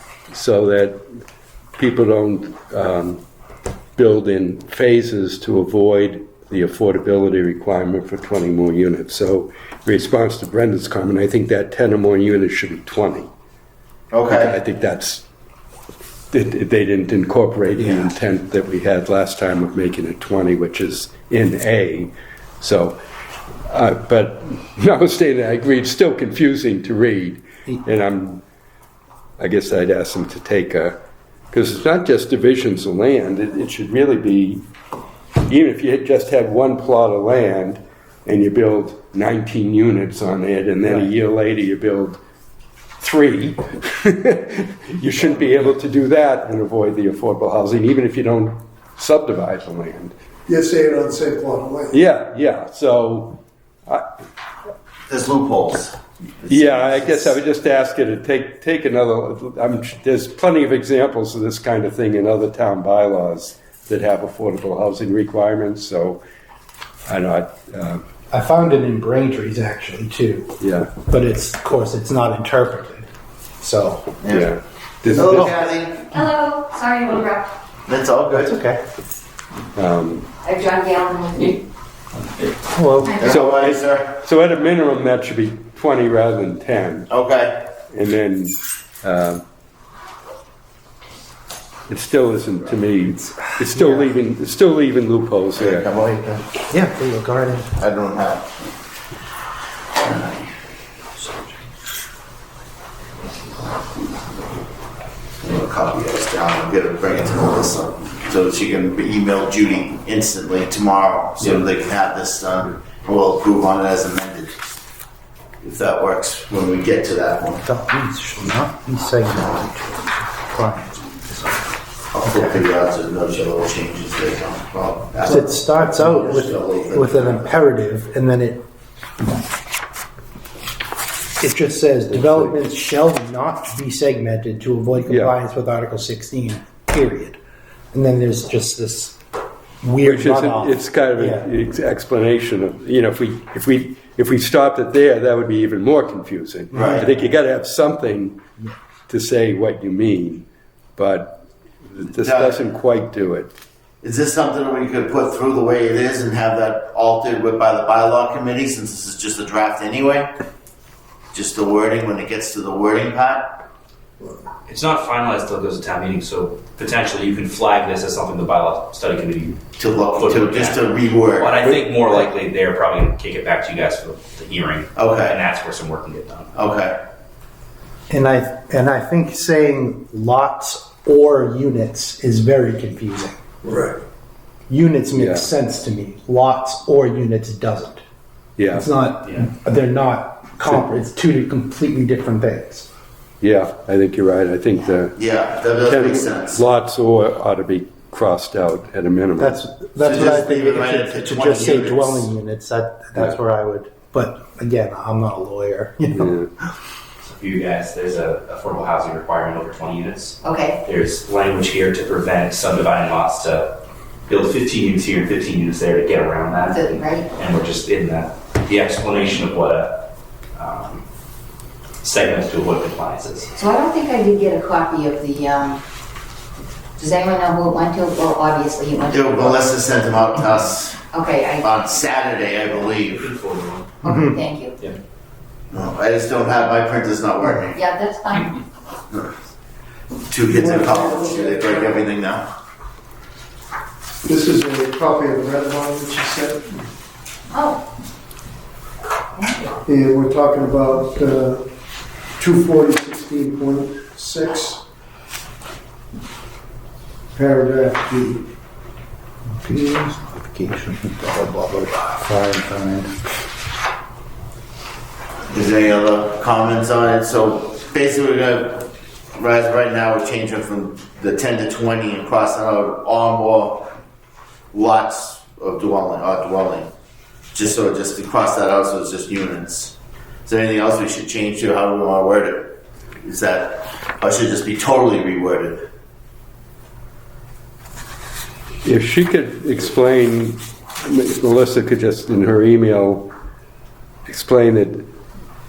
so that people don't um, build in phases to avoid the affordability requirement for 20 more units. So in response to Brendan's comment, I think that 10 or more units should be 20. I Okay. think that's, they they didn't incorporate the intent that we had last time of making it 20, which is in A. So, uh, but notwithstanding, I agree, it's still confusing to read. And I'm, I guess I'd ask them to take a, because it's not just divisions of land, it it should really be, even if you had just had one plot of land and you build 19 units on it, and then a year later you build three, you shouldn't be able to do that and avoid the affordable housing, even if you don't subdivide the land. You're saying on the same plot of land. Yeah, yeah, so, There's loopholes. yeah, I guess I would just ask you to take, take another, I'm, there's plenty of examples of this kind of thing in other town bylaws that have affordable housing requirements, so I'm not, uh, I found it in Braintree's actually too, yeah, but it's of course it's not interpreted. So yeah. This- Hello, this- Kathy. Hello, sorry to interrupt. That's all good. okay. I have John Galvin with me. Hello. So- So, sir. So at a minimum, that should be 20 rather than 10. Okay. And then, um, it still isn't to me, it's still leaving, it's still leaving loopholes there. Come on. Yeah, there you go. Go right in. I don't have. I'll copy this down. I'm gonna bring it to Melissa so that she can email Judy instantly tomorrow so they can have this done. And we'll approve on it as amended. If that works when we get to that one. The police shall not be segmented to clients. I'll flip the odds and those are little changes they don't. Well, that's- It starts out with Still open. with an imperative, and then it it just says developments shall not be segmented to avoid Yeah. compliance with Article 16. Period. And then there's just this weird Which is, runoff. it's kind of Yeah. an ex- explanation of, you know, if we, if we, if we stopped it there, that would be even more confusing. Right. I think you gotta have something to say what you mean, but this Yeah. doesn't quite do it. Is this something we could put through the way it is and have that altered with by the bylaw committee since this is just a draft anyway? Just the wording when it gets to the wording part? It's not finalized until it goes to town meeting, so potentially you can flag this as something the bylaw study committee. To look, to, just to reword. But I think more likely they're probably gonna kick it back to you guys for the hearing. Okay. And that's where some work can get done. Okay, And I and I think saying lots or units is very confusing. Right. Units makes Yeah. sense to me. Lots or units doesn't. Yeah, It's not. Yeah. They're not. Comp- it's two completely different things. yeah, I think you're right. I think the yeah, that does make sense. So lots or ought to be crossed out at a minimum. That's that's So what I just think. leave it It right should, at the it should 20 just say units. dwelling units. That that's Yeah. where I would. But again, I'm not a lawyer. You know? Yeah. So for you guys, there's a affordable housing requirement over twenty units. Okay, There's language here to prevent subdividing lots to build fifteen units here and fifteen units there to get around that. that's it, right? and we're just in the, the explanation of what a um, segment to avoid compliance is. So I don't think I did get a copy of the, um, does anyone know who it went to? Well, obviously it went to. Melissa sent them out to us Okay, I, on Saturday, I believe. okay, thank you. No, I just don't have, my printer's not working. Yeah, that's fine. Two kids in college, they break everything now. This is a copy of the red line that you sent, Oh, and we're talking about uh, two forty sixteen point six. Paragraph D. Notification. Blah blah blah. blah. Fire and find. Is there any other comments on it? So basically, we're gonna, right, right now, we're changing from the ten to twenty and crossing out all more lots of dwelling, or dwelling. Just so, just to cross that out, so it's just units. Is there anything else we should change to, how do we wanna word it? Is that, or should it just be totally reworded? If she could explain, Melissa could just, in her email, explain that